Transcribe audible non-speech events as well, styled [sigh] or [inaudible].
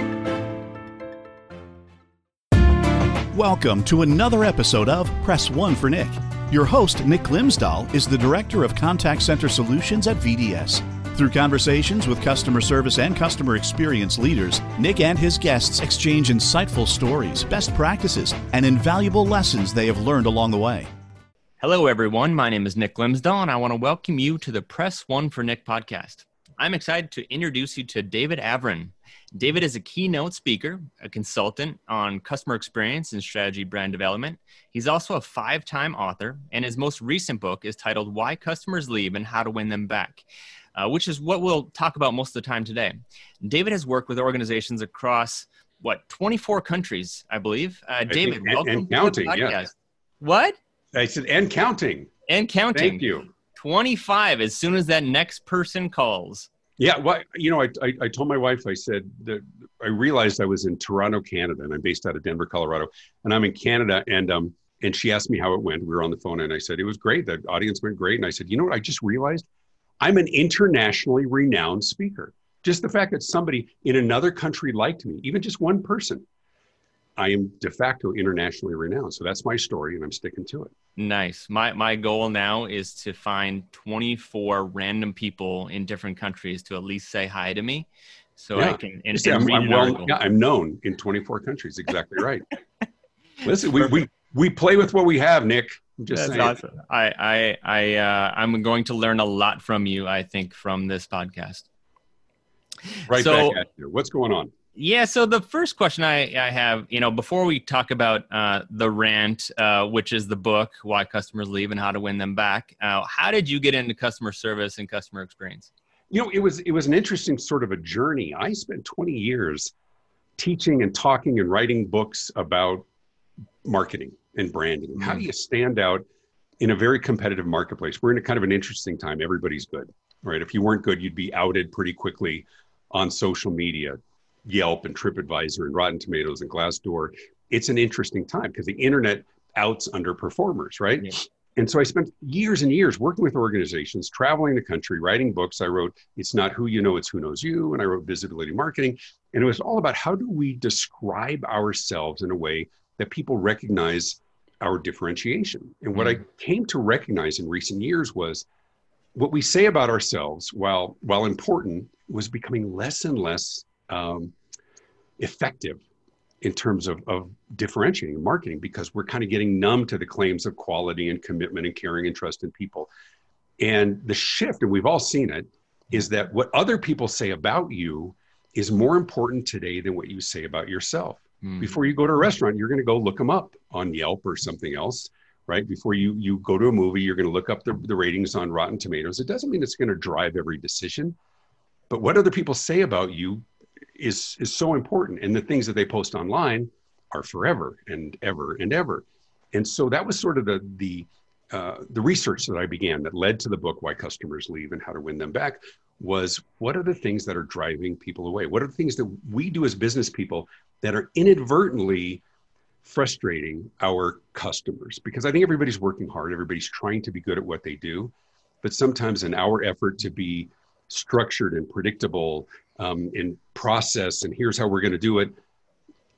Welcome to another episode of Press One for Nick. Your host, Nick Glimsdahl, is the Director of Contact Center Solutions at VDS. Through conversations with customer service and customer experience leaders, Nick and his guests exchange insightful stories, best practices, and invaluable lessons they have learned along the way. Hello, everyone. My name is Nick Glimsdahl, and I want to welcome you to the Press One for Nick podcast. I'm excited to introduce you to David Avrin. David is a keynote speaker, a consultant on customer experience and strategy brand development. He's also a five time author, and his most recent book is titled Why Customers Leave and How to Win Them Back. Uh, which is what we'll talk about most of the time today. David has worked with organizations across what 24 countries, I believe. Uh, David, and, welcome and counting. Yeah. What? I said, and counting. And counting. Thank you. 25 as soon as that next person calls. Yeah, well, you know, I, I, I, told my wife, I said that I realized I was in Toronto, Canada, and I'm based out of Denver, Colorado, and I'm in Canada, and um, and she asked me how it went. We were on the phone, and I said it was great. The audience went great, and I said, you know what? I just realized I'm an internationally renowned speaker. Just the fact that somebody in another country liked me, even just one person, I am de facto internationally renowned. So that's my story, and I'm sticking to it. Nice. My my goal now is to find 24 random people in different countries to at least say hi to me, so yeah. I can. And, and I'm, I'm well, yeah, I'm known in 24 countries. Exactly right. [laughs] Listen, we, we we play with what we have, Nick. I'm just That's saying. awesome. I I I uh, I'm going to learn a lot from you. I think from this podcast. Right so, back at you. What's going on? Yeah. So the first question I, I have, you know, before we talk about uh, the rant, uh, which is the book, Why Customers Leave and How to Win Them Back, uh, how did you get into customer service and customer experience? You know, it was it was an interesting sort of a journey. I spent 20 years teaching and talking and writing books about marketing and branding. Mm-hmm. How do you stand out in a very competitive marketplace? We're in a kind of an interesting time. Everybody's good, right? If you weren't good, you'd be outed pretty quickly on social media Yelp and TripAdvisor and Rotten Tomatoes and Glassdoor, it's an interesting time because the internet outs underperformers, right? Yeah. And so I spent years and years working with organizations, traveling the country, writing books. I wrote It's Not Who You Know, It's Who Knows You. And I wrote Visibility Marketing. And it was all about how do we describe ourselves in a way that people recognize our differentiation. And what mm-hmm. I came to recognize in recent years was what we say about ourselves, while, while important, was becoming less and less um, effective in terms of, of differentiating marketing because we're kind of getting numb to the claims of quality and commitment and caring and trust in people. And the shift, and we've all seen it, is that what other people say about you is more important today than what you say about yourself. Mm. Before you go to a restaurant, you're going to go look them up on Yelp or something else, right? Before you you go to a movie, you're going to look up the, the ratings on Rotten Tomatoes. It doesn't mean it's going to drive every decision, but what other people say about you is is so important and the things that they post online are forever and ever and ever and so that was sort of the the uh, the research that I began that led to the book Why Customers Leave and How to Win Them Back was what are the things that are driving people away? What are the things that we do as business people that are inadvertently frustrating our customers? Because I think everybody's working hard, everybody's trying to be good at what they do, but sometimes in our effort to be structured and predictable um, in process and here's how we're going to do it